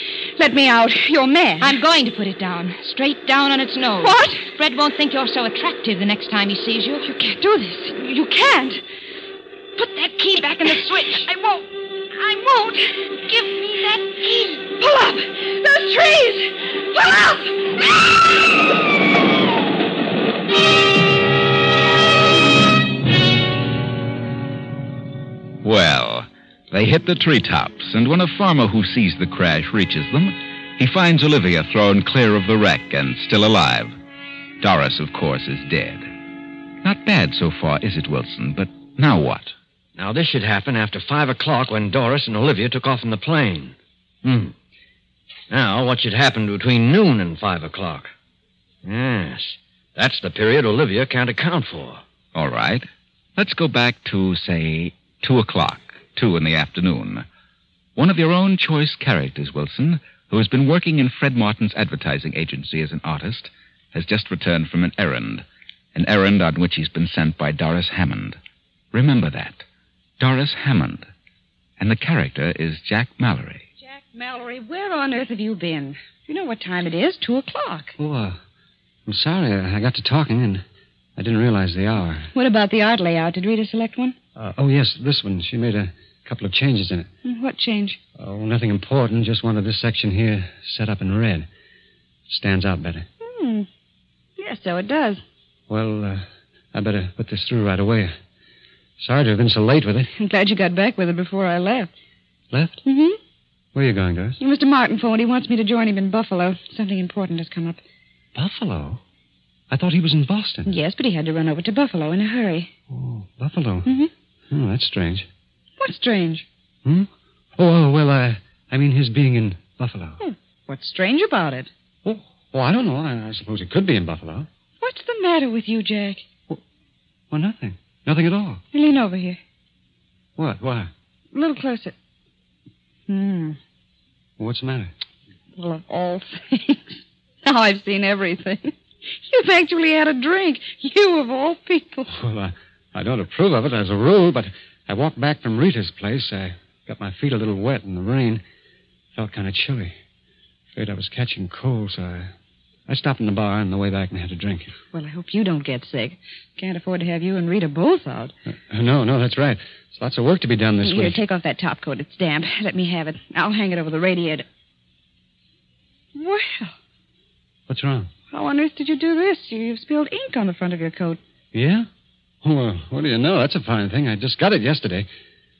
Let me out. You're mad. I'm going to put it down, straight down on its nose. What? Fred won't think you're so attractive the next time he sees you. You can't do this. You can't. put that key back in the switch. I won't. I won't. Give me that key. Pull up. Those trees. Pull up. Well, they hit the treetops, and when a farmer who sees the crash reaches them, he finds Olivia thrown clear of the wreck and still alive. Doris, of course, is dead. Not bad so far, is it, Wilson? But now what? Now, this should happen after five o'clock when Doris and Olivia took off in the plane. Hmm. Now, what should happen between noon and five o'clock? Yes. That's the period Olivia can't account for. All right. Let's go back to, say, two o'clock, two in the afternoon. One of your own choice characters, Wilson, who has been working in Fred Martin's advertising agency as an artist, has just returned from an errand, an errand on which he's been sent by Doris Hammond. Remember that. Doris Hammond. And the character is Jack Mallory. Jack Mallory, where on earth have you been? You know what time it is? Two o'clock. Oh, uh, I'm sorry. I got to talking, and I didn't realize the hour. What about the art layout? Did Rita select one? Uh, oh, yes, this one. She made a couple of changes in it. Hmm, What change? Oh, nothing important. Just wanted this section here set up in red. Stands out better. Hmm. Yes, so it does. Well, uh, I better put this through right away. Sorry to have been so late with it. I'm glad you got back with it before I left. Left? Mm-hmm. Where are you going, Doris? Mr. Martin phoned. He wants me to join him in Buffalo. Something important has come up. Buffalo. I thought he was in Boston. Yes, but he had to run over to Buffalo in a hurry. Oh, Buffalo. Mm-hmm. Oh, that's strange. What's strange? Hmm? Oh, oh, well, I, I mean his being in Buffalo. What's strange about it? Oh, well, I don't know. I, I suppose it could be in Buffalo. What's the matter with you, Jack? Well, nothing. Nothing at all. Lean over here. What? Why? A little closer. Hmm. What's the matter? Well, of all things. Now I've seen everything. You've actually had a drink. You, of all people. Well, I, I don't approve of it as a rule, but I walked back from Rita's place. I got my feet a little wet in the rain. Felt kind of chilly. Afraid I was catching cold, so I, I stopped in the bar on the way back and had a drink. Well, I hope you don't get sick. Can't afford to have you and Rita both out. Uh, no, no, that's right. There's lots of work to be done this Here, week. take off that top coat. It's damp. Let me have it. I'll hang it over the radiator. Well, What's wrong? How on earth did you do this? You- You've spilled ink on the front of your coat. Yeah? Oh, well, what do you know? That's a fine thing. I just got it yesterday.